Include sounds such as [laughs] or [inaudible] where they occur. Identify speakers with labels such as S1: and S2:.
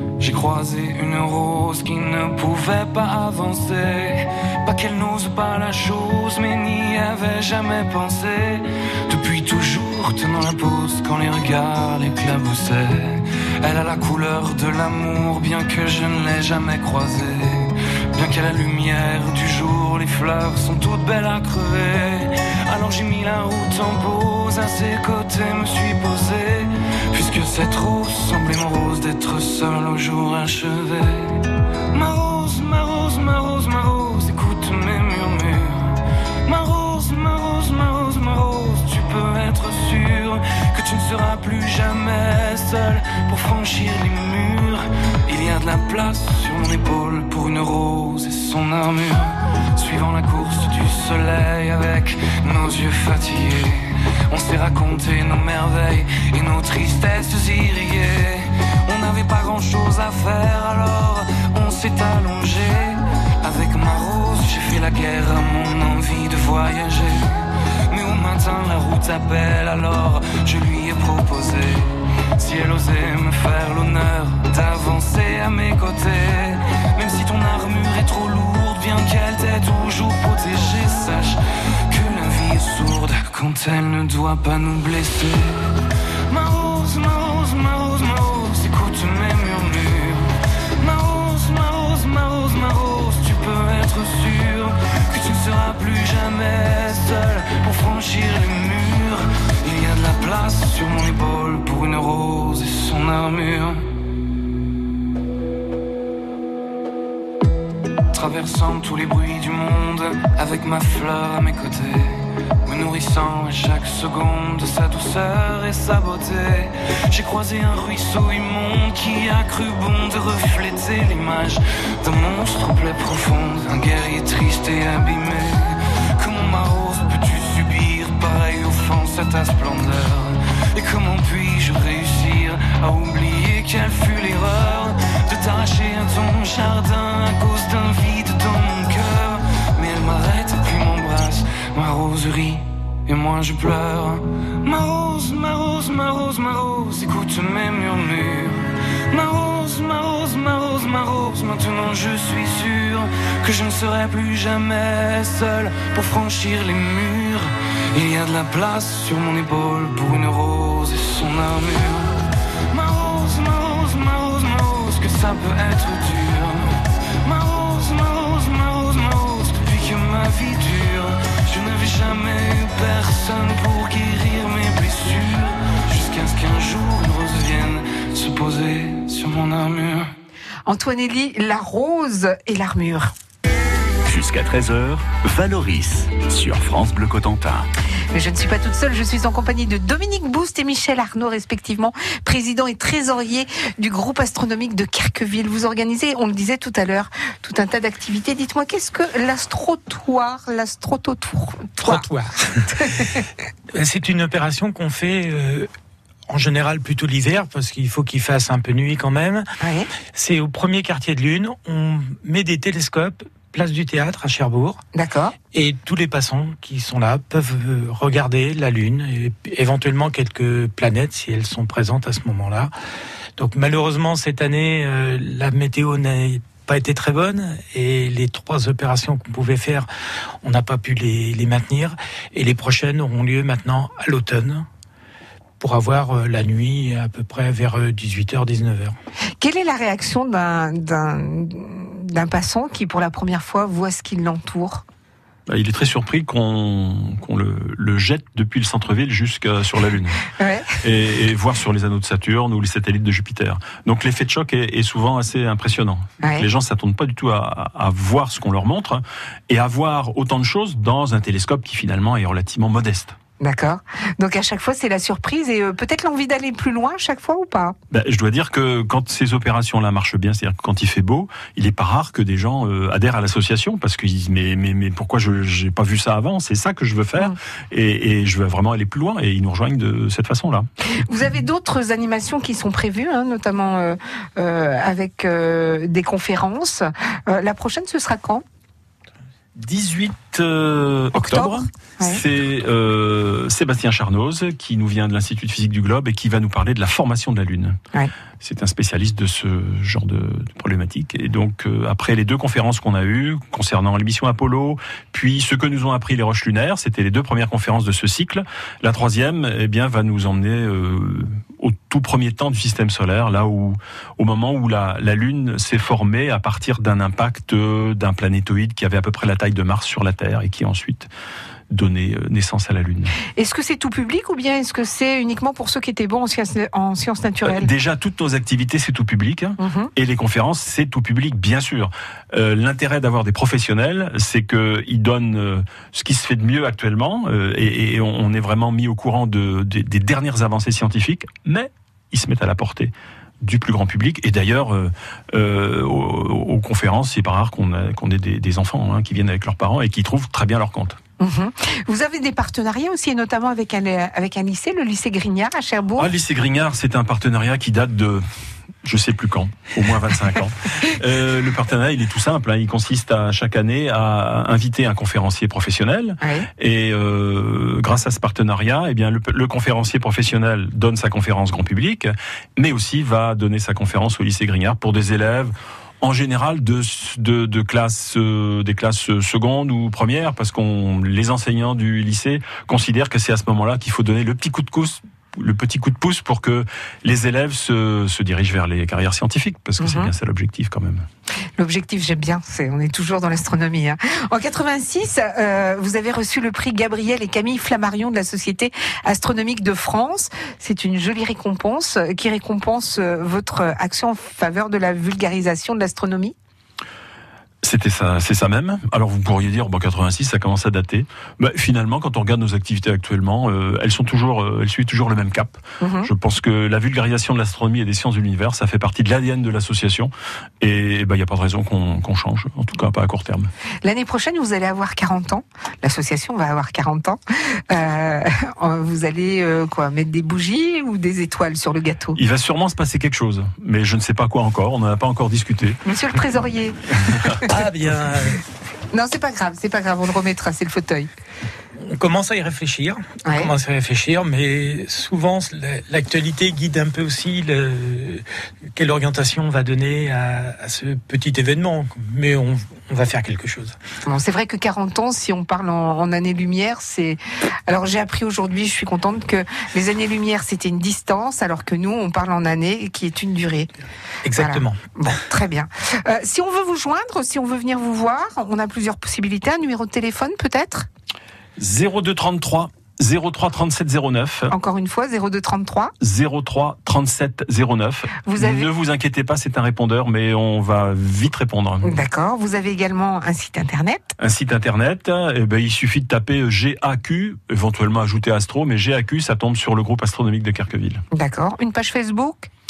S1: j'ai croisé une rose qui ne pouvait pas avancer. Pas qu'elle n'ose pas la chose, mais n'y avait jamais pensé. Depuis toujours, tenant la pose quand les regards l'éclaboussaient. Elle a la couleur de l'amour, bien que je ne l'ai jamais croisée. Bien qu'à la lumière du jour, les fleurs sont toutes belles à crever. Alors j'ai mis la route en pause, à ses côtés me suis posé. Puisque cette rose semblait morose d'être seule au jour achevé. Ma rose, ma rose, ma rose, ma rose, écoute mes murmures. Ma rose, ma rose, ma rose, ma rose, tu peux être sûr que tu ne seras plus jamais seul pour franchir les murs. Il y a de la place sur mon épaule pour une rose et son armure. Suivant la course du soleil avec nos yeux fatigués, on s'est raconté nos merveilles et nos tristesses irriguées. On n'avait pas grand chose à faire alors on s'est allongé. Avec ma rose, j'ai fait la guerre à mon envie de voyager. Mais au matin, la route appelle, alors je lui ai proposé. Si elle osait me faire l'honneur d'avancer à mes côtés, même si ton armure est trop lourde, bien qu'elle t'ait toujours protégée, sache que la vie est sourde quand elle ne doit pas nous blesser. Ma rose, ma rose, ma rose, ma rose, écoute mes murmures. Ma rose, ma rose, ma rose, ma rose, tu peux être sûr que tu ne seras plus jamais seul pour franchir les murs. Il y a de la place sur mon épaule pour une rose et son armure. Traversant tous les bruits du monde avec ma fleur à mes côtés, me nourrissant à chaque seconde de sa douceur et sa beauté. J'ai croisé un ruisseau immonde qui a cru bon de refléter l'image d'un monstre aux plaies profondes, un guerrier triste et abîmé. Comment ma rose peux-tu subir pareille offense à ta splendeur? Et comment puis-je réussir à oublier quelle fut l'erreur de t'arracher à ton jardin à cause d'un vide et moi je pleure. Ma rose, ma rose, ma rose, ma rose, écoute mes murmures. Ma rose, ma rose, ma rose, ma rose, maintenant je suis sûr que je ne serai plus jamais seul pour franchir les murs. Il y a de la place sur mon épaule pour une rose et son armure. Ma rose, ma rose, ma rose, ma rose, que ça peut être dur. Ma rose, ma rose, ma rose, ma rose, depuis que ma vie dure, je n'avais jamais eu personne pour guérir mes blessures. Jusqu'à ce qu'un jour une rose vienne se poser sur mon armure.
S2: Antoine Elie, la rose et l'armure.
S3: Jusqu'à 13h, Valoris sur France Bleu Cotentin.
S2: Mais je ne suis pas toute seule, je suis en compagnie de Dominique Boust et Michel Arnaud, respectivement, président et trésorier du groupe astronomique de Kerqueville. Vous organisez, on le disait tout à l'heure, tout un tas d'activités. Dites-moi, qu'est-ce que l'astrotoire, l'astrototour
S4: Trottoir. [laughs] C'est une opération qu'on fait euh, en général plutôt l'hiver parce qu'il faut qu'il fasse un peu nuit quand même. C'est au premier quartier de lune, on met des télescopes place du théâtre à Cherbourg
S2: D'accord.
S4: et tous les passants qui sont là peuvent euh, regarder la lune et éventuellement quelques planètes si elles sont présentes à ce moment-là. Donc malheureusement cette année euh, la météo n'a pas été très bonne et les trois opérations qu'on pouvait faire, on n'a pas pu les, les maintenir et les prochaines auront lieu maintenant à l'automne pour avoir euh, la nuit à peu près vers 18h, 19h.
S2: Quelle est la réaction d'un, d'un, passant qui, pour la première fois, voit ce qui l'entoure
S5: Bah, Il est très surpris qu'on le, le jette depuis le centre-ville jusqu'à sur la Lune
S2: ouais.
S5: et, et voir sur les anneaux de Saturne ou les satellites de Jupiter. Donc l'effet de choc est, est souvent assez impressionnant.
S2: Ouais.
S5: Les gens s'attendent pas du tout à, à voir ce qu'on leur montre et à voir autant de choses dans un télescope qui finalement est relativement modeste.
S2: D'accord. Donc à chaque fois, c'est la surprise et euh, peut-être l'envie d'aller plus loin chaque fois ou pas?
S5: Ben, je dois dire que quand ces opérations-là marchent bien, c'est-à-dire que quand il fait beau, il est pas rare que des gens euh, adhèrent à l'association parce qu'ils disent mais mais mais pourquoi je j'ai pas vu ça avant? C'est ça que je veux faire et, et je veux vraiment aller plus loin et ils nous rejoignent de cette façon-là.
S2: Vous avez d'autres animations qui sont prévues, hein, notamment euh, euh, avec euh, des conférences. Euh, la prochaine, ce sera quand?
S4: 18
S5: euh, octobre.
S2: Octobre, ouais.
S5: C'est euh, Sébastien Charnoz qui nous vient de l'Institut de physique du globe et qui va nous parler de la formation de la Lune.
S2: Ouais.
S5: C'est un spécialiste de ce genre de, de problématique. Et donc, euh, après les deux conférences qu'on a eues concernant l'émission Apollo, puis ce que nous ont appris les roches lunaires, c'était les deux premières conférences de ce cycle. La troisième, eh bien, va nous emmener euh, au tout premier temps du système solaire, là où, au moment où la, la Lune s'est formée à partir d'un impact euh, d'un planétoïde qui avait à peu près la taille de Mars sur la Terre et qui ensuite donné euh, naissance à la Lune.
S2: Est-ce que c'est tout public ou bien est-ce que c'est uniquement pour ceux qui étaient bons en sciences, en sciences
S5: Euh,
S2: naturelles
S5: Déjà, toutes nos activités, c'est tout public. hein.
S2: Mhm.
S5: Et les conférences, c'est tout public, bien sûr. Euh, L'intérêt d'avoir des professionnels, c'est qu'ils donnent euh, ce qui se fait de mieux actuellement, euh, et, et on, on est vraiment mis au courant de, des- des dernières avancées scientifiques, mais ils se mettent à la portée du plus grand public. Et d'ailleurs, euh, euh, aux, aux conférences, c'est pas rare qu'on ait des, des enfants hein, qui viennent avec leurs parents et qui trouvent très bien leur compte.
S2: Mhm. Vous avez des partenariats aussi, et notamment avec un, avec un lycée, le lycée Grignard à Cherbourg?
S5: Ah, lycée Grignard, c'est un partenariat qui date de je sais plus quand, au moins 25 ans. [laughs] Euh, le partenariat, il est tout simple. hein. Il consiste à chaque année à inviter un conférencier professionnel.
S2: Ouais.
S5: Et euh, grâce à ce partenariat, eh bien, le, le conférencier professionnel donne sa conférence grand public, mais aussi va donner sa conférence au lycée Grignard pour des élèves en général de, de, de classes, euh, des classes secondes ou premières, parce qu'on les enseignants du lycée considèrent que c'est à ce moment-là qu'il faut donner le petit coup de pouce le petit coup de pouce pour que les élèves se, se dirigent vers les carrières scientifiques, parce que c'est
S2: Mhm.
S5: bien ça l'objectif quand même.
S2: L'objectif, j'aime bien, c'est on est toujours dans l'astronomie. hein. En 86, euh, vous avez reçu le prix Gabriel et Camille Flammarion de la Société astronomique de France. C'est une jolie récompense euh, qui récompense euh, votre action en faveur de la vulgarisation de l'astronomie.
S5: C'était ça, c'est ça même. Alors vous pourriez dire, bon, 86, ça commence à dater. Bah, finalement, quand on regarde nos activités actuellement, euh, elles sont toujours, euh, elles suivent toujours le même cap.
S2: Mhm.
S5: Je pense que la vulgarisation de l'astronomie et des sciences de l'univers, ça fait partie de l'ADN de l'association. Et il n'y a pas de raison qu'on qu'on change, en tout cas pas à court terme.
S2: L'année prochaine, vous allez avoir 40 ans. L'association va avoir 40 ans. Euh, [laughs] vous allez euh, quoi mettre des bougies ou des étoiles sur le gâteau?
S5: Il va sûrement se passer quelque chose, mais je ne sais pas quoi encore. On n'en a pas encore discuté.
S2: Monsieur le trésorier. [laughs]
S4: Ah bien,
S2: Non, c'est pas grave, c'est pas grave, on le remettra, c'est le fauteuil.
S4: On commence à y réfléchir. On commence à y réfléchir, mais souvent la- l'actualité guide un peu aussi le, quelle orientation on va donner à, à ce petit événement. Mais on, on va faire quelque chose.
S2: Bon, c'est vrai que 40 ans, si on parle en, en années-lumière, c'est. Alors j'ai appris aujourd'hui, je suis contente que les années-lumière c'était une distance, alors que nous on parle en années, qui est une durée.
S4: Exactement.
S2: Bon, très bien. Euh, si on veut vous joindre, si on veut venir vous voir, on a plusieurs possibilités. Un numéro de téléphone peut-être?
S5: 0233 03 37 09.
S2: Encore une fois, 0233.
S5: 03 37 09.
S2: Vous avez-
S5: Ne vous inquiétez pas, c'est un répondeur, mais on va vite répondre.
S2: D'accord. Vous avez également un site internet.
S5: Un site internet, eh ben, il suffit de taper GAQ, éventuellement ajouter Astro, mais GAQ, ça tombe sur le groupe astronomique de Kerqueville.
S2: D'accord. Une page Facebook?